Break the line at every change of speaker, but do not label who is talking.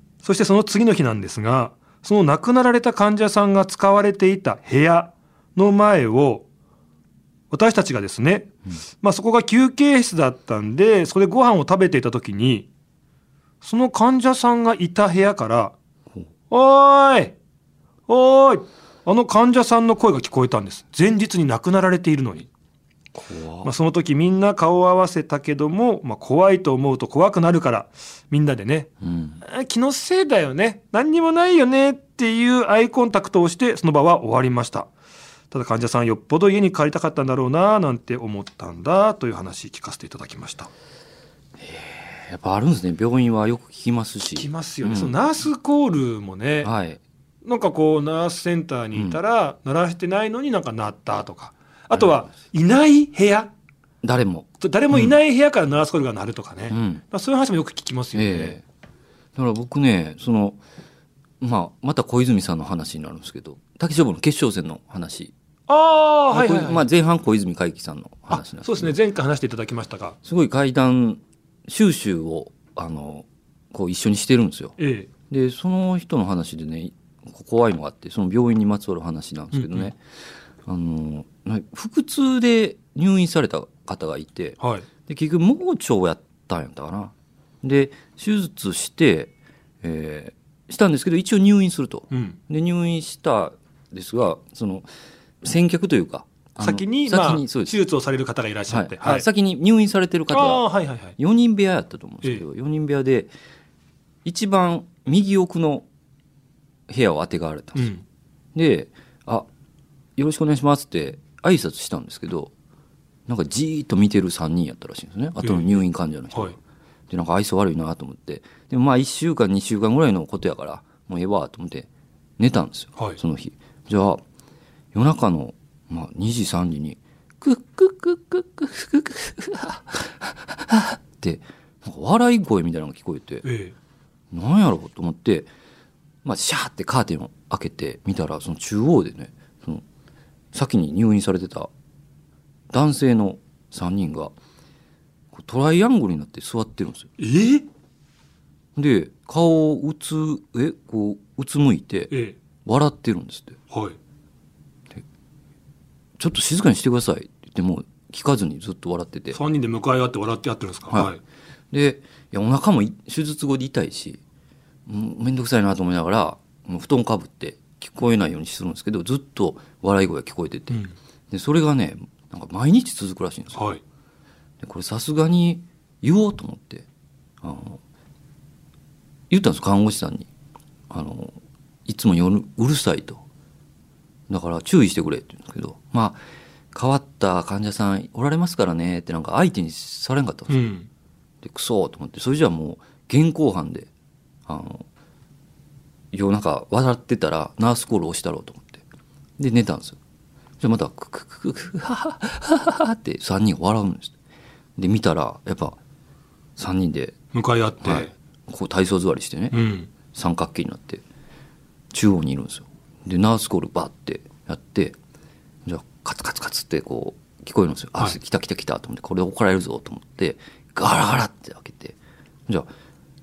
そしてその次の日なんですがその亡くなられた患者さんが使われていた部屋の前を私たちがですね、まあ、そこが休憩室だったんでそこでご飯を食べていた時にその患者さんがいた部屋から「おーいおーい!」あの患者さんの声が聞こえたんです前日に亡くなられているのに。
怖
まあ、その時みんな顔を合わせたけども、まあ、怖いと思うと怖くなるからみんなでね
うん
あ気のせいだよね何にもないよねっていうアイコンタクトをしてその場は終わりましたただ患者さんよっぽど家に帰りたかったんだろうななんて思ったんだという話聞かせていただきました
やっぱあるんですね病院はよく聞きますし
聞きますよね、
うん
そのナースコールもね
はい
なんかこうナースセンターにいたら鳴らしてないのになんか鳴ったとかあとはいない部屋
誰も
誰もいない部屋からナースコールが鳴るとかね、
う
ま
ん
あ、そういう話もよく聞きますよね、
ええだから僕ねその、まあ、また小泉さんの話になるんですけど滝勝負の決勝戦の話、
ああはいはい、はい
まあ、前半小泉海輝さんの
あ
話なんですけど
そうですね前回話していただきましたが
すごい階段収集をあのこう一緒にしてるんですよ
え
でその人の話でねこ怖いのがあってその病院にまつわる話なんですけどね、あのな腹痛で入院された方がいて
えはい
で結局盲腸をやったんやったかなで手術して、えーしたんですけど一応入院すると
うん
で入院したんですがその先客というかあの
先に
先
ま
に
あ、
そう
手
です
術をされる方がいらっしゃ
は
って、
いあ先に入院されてる方
あ
が
あはいはいはい
4人部屋やったと思うんですけど、4人部屋で一番右奥の部屋をあてがわれた
う
んですよ、
ん
で「あよろしくお願いします」って挨拶したんですけどなんかじーっと見てる3人やったらしいんですねあとの入院患者の人、
はい
でなんか愛想悪いなと思ってでもまあ1週間2週間ぐらいのことやからもうええわと思って寝たんですよ、
はい
その日じゃあ夜中の、まあ、2時3時にクックックックックックックックッハッハッってなんか笑い声みたいなのが聞こえて
え
なんやろうと思って、まあ、シャーってカーテンを開けて見たらその中央でねその先に入院されてた男性の3人がこうトライアングルになって座ってるんですよ。
えええ
で顔をうつえこううつむいて
え
笑ってるんですって
はい
「ちょっと静かにしてください」って言っても聞かずにずっと笑ってて
三人で向かい合って笑ってやってるんですか
はい
はい、
でいやお腹もい手術後で痛いしうんめんどくさいなと思いながらもう布団かぶって聞こえないようにするんですけどずっと笑い声が聞こえてて、でそれがねなんか毎日続くらしいんですよ。
はい
でこれさすがに言おうと思ってあの言ったんです看護師さんにあのいつも夜うるさいとだから注意してくれって言うんですけどまあ変わった患者さんおられますからねってなんか相手にされんかったんです
う
よ、
ん
でクソーと思ってそれじゃあもう現行犯であの夜中笑ってたらナースコール押したろうと思ってで寝たんですよじゃあまたクククククハハハハハって3人笑うんですで見たらやっぱ3人で、
向かい合って、
はいこう体操座りしてね、
うん
三角形になって中央にいるんですよでナースコールバッてやってじゃあカツカツカツってこう聞こえるんですよ「あ、
はい
来た来た来た」と思ってこれ怒られるぞと思ってガラガラって開けてじゃあ